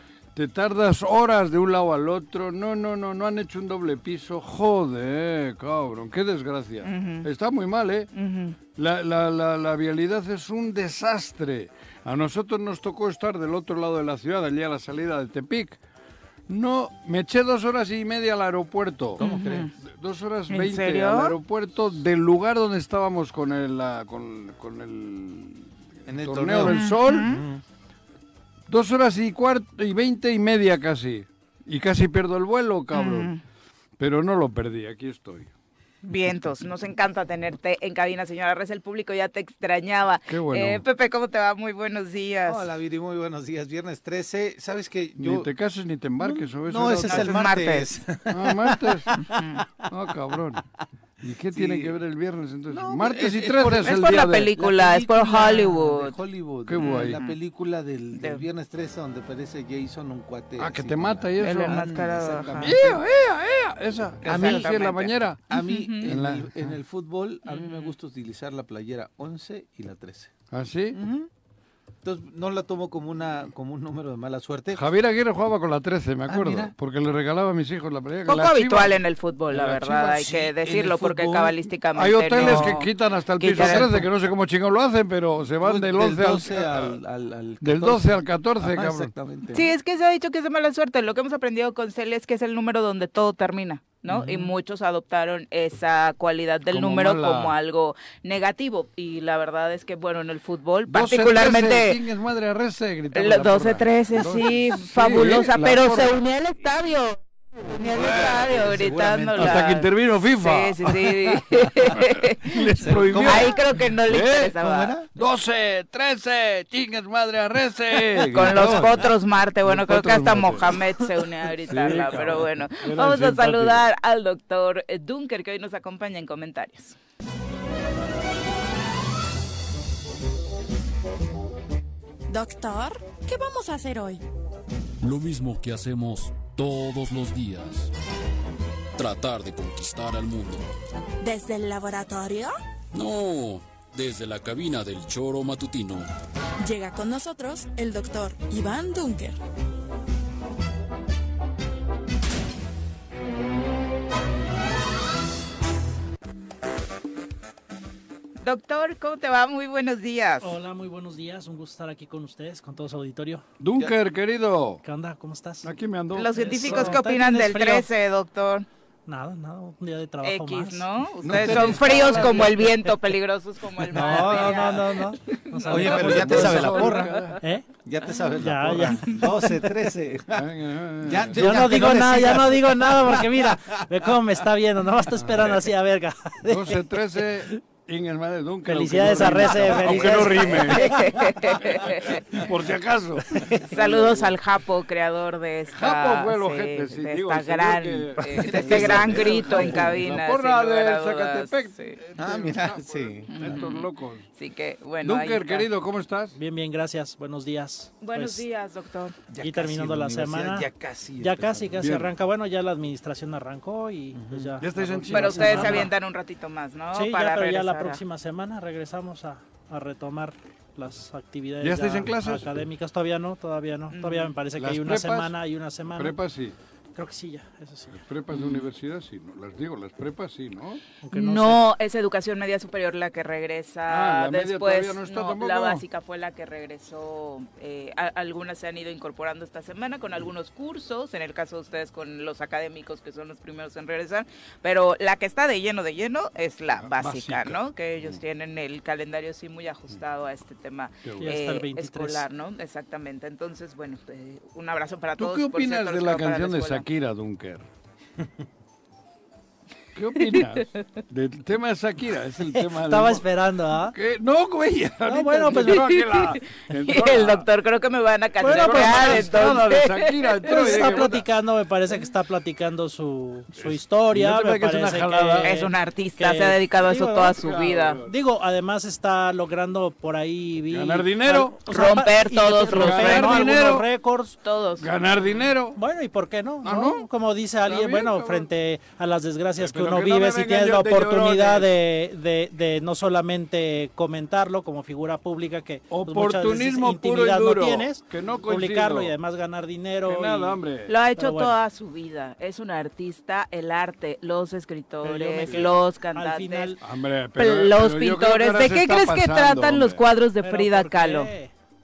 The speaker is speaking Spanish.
Te tardas horas de un lado al otro. No, no, no, no han hecho un doble piso. Joder, cabrón, qué desgracia. Uh Mm. -huh. Está muy mal, ¿eh? Uh -huh. la, la, la, la, vialidad es un desastre. A nosotros nos tocó estar del otro lado de la ciudad, allí a la salida de Tepic. No, me eché dos horas y media al aeropuerto. ¿Cómo crees? Dos horas veinte al aeropuerto del lugar donde estábamos con el, con, con el, en el torneo, torneo, del sol. Uh -huh. Dos horas y cuarto y veinte y media casi. Y casi pierdo el vuelo, cabrón. Mm. Pero no lo perdí, aquí estoy. Vientos, nos encanta tenerte en cabina, señora Reza. El público ya te extrañaba. Qué bueno. Eh, Pepe, ¿cómo te va? Muy buenos días. Hola, Viri, muy buenos días. Viernes 13. ¿Sabes que yo... Ni te cases ni te embarques. No, no ese es el martes. martes. Ah, martes. Ah, cabrón. ¿Y qué sí. tiene que ver el viernes entonces? pues, No, Martes y 13 es, por, es el es por día la, película, de... la, película, es por Hollywood. Hollywood. Qué guay. La película del, del, viernes 13 donde aparece Jason, un cuate. Ah, que te mata y eso. Ah, Esa, a mí en la bañera. A mí, uh -huh. en, la, en, el fútbol, a mí uh -huh. me gusta utilizar la playera 11 y la 13. ¿Ah, sí? Uh -huh. Entonces no la tomo como una como un número de mala suerte. Javier Aguirre jugaba con la 13, me acuerdo, ah, porque le regalaba a mis hijos la playera. Poco la habitual Chivas, en el fútbol, la, la verdad, Chivas, hay sí, que decirlo porque fútbol, cabalísticamente Hay hoteles no... que quitan hasta el piso 13, que no sé cómo chingón lo hacen, pero se van del, del 11 12 al, al, al, al del 12 al 14, Ajá, cabrón. Sí, es que se ha dicho que es de mala suerte, lo que hemos aprendido con Cel es que es el número donde todo termina. ¿no? Uh -huh. Y muchos adoptaron esa cualidad del como número mala. como algo negativo. Y la verdad es que, bueno, en el fútbol, 12, particularmente. 13, es madre arrese, 12-13, sí, sí, fabulosa, sí, pero se unió al estadio. Ni al estadio gritándola. Hasta que intervino FIFA. Sí, sí, sí. Les prohibió. Ahí creo que no le ¿Eh? interesaba. 12, 13, chingas madre, arrece. Con los Gritó. potros Marte, bueno, Los creo que potros hasta Marte. Mohamed se une a gritarla, cabrón. pero bueno. Eran Vamos a simpáticos. saludar al doctor eh, Dunker, que hoy nos acompaña en comentarios. Doctor, ¿qué vamos a hacer hoy? Lo mismo que hacemos todos los días. Tratar de conquistar al mundo. ¿Desde el laboratorio? No, desde la cabina del choro matutino. Llega con nosotros el doctor Iván Dunker. Doctor, ¿cómo te va? Muy buenos días. Hola, muy buenos días. Un gusto estar aquí con ustedes, con todo su auditorio. Dunker, querido. ¿Qué onda? ¿Cómo estás? Aquí me ando. Los Eso, científicos, ¿qué ahorita opinan tienes del frío. 13, doctor? Nada, nada. Un día de trabajo más. X, ¿no? Ustedes te son des- fríos como el viento, peligrosos como el mar. No, ya. no, no, no. no sabes. Oye, pero ya te sabe la porra. ¿Eh? Ya te sabes Ya, la porra. 12, 13. Ya, Yo ya no que digo nada, ya decidas. no digo nada, porque mira, ve cómo me está viendo. Nada más está esperando así a verga. 12, 13, Inges madre, Dunker. Felicidades a aunque no Rece, rime. felicidades. Aunque no rime. Por si acaso. Saludos al Japo, creador de esta, Japo fue el sí, ojete, sí, de digo, esta el señor gran, que- eh, de este gran grito en cabina. La porra sin lugar a del dudas, Zacatepec. sí. Ah, mira, sí. Estos locos. Así que, bueno. ahí Dunker, está. querido, ¿cómo estás? Bien, bien, gracias. Buenos días. Buenos Pues, días, doctor. Ya Y casi terminando la universidad, semana. Ya casi. Ya empezando. casi, casi Bien. arranca. Bueno, ya la administración arrancó y pues ya. Ya estáis la en próxima Sí, Pero la ustedes se semana- avientan un ratito más, ¿no? Sí, Para ya, pero ya la regresar a- próxima semana regresamos a, a retomar las actividades ¿Ya estáis en clases? académicas. Todavía no, todavía no. Todavía me parece que Las hay una prepas- semana, hay una semana. Prepas sí. Creo que sí, ya, eso sí. Las prepas de universidad sí, ¿no? Las digo, las prepas sí, ¿no? Aunque No, no es educación media superior la que regresa Ah, la media después. todavía no está la tampoco. básica fue la que regresó. eh, a- algunas se han ido incorporando esta semana con algunos cursos, en el caso de ustedes con los académicos que son los primeros en regresar, pero la que está de lleno de lleno es la La básica, básica. Mm. ¿no? Que ellos tienen el calendario sí muy ajustado a este tema Qué bueno. Y hasta el eh, 23. escolar, ¿no? Exactamente. Entonces, bueno, eh, un abrazo para ¿Tú todos. qué por cierto, opinas los de que la van para canción de escuela. Shakira, Dunker? ¿Qué opinas del tema de Shakira? Es el tema del Estaba mo- esperando, ¿ah? ¿Qué? No, güey. ahorita bueno, pues- entró aquella- entró El la- doctor creo que me van a Bueno, cancelar pues, nada de entonces. Shakira, entró Pero y está dije, bueno, platicando, me parece que está platicando su, su historia. ¿no te me parece que es una parece jalada? que- Es un artista, que- se ha dedicado a eso digo, toda ¿no? su Claro, vida. digo, Digo, además está logrando por ahí vi- Ganar dinero. al- pa- Romper y- todos romper, los récords. ¿no? Algunos Dinero. récords. Todos. Ganar dinero. Bueno, ¿y por qué no? Ah, ¿no? ¿no? Como dice alguien, bien, bueno, cabrón. frente a las desgracias que uno Pero que no me vive, si vengan tienes yo la de oportunidad de, de, de no solamente comentarlo como figura pública, que pues, muchas veces Oportunismo puro y intimidad duro, no tienes, que no coincido. publicarlo y además ganar dinero. Que y- nada, hombre. Lo ha hecho Pero bueno. toda su vida. Es un artista, el arte, los escritores, quedo los Al cantantes, final, Hombre, pl- pero- los pero yo creo que pintores. ahora ¿De se qué está crees que pasando, tratan los hombre. cuadros de ¿pero Frida por Kahlo? qué?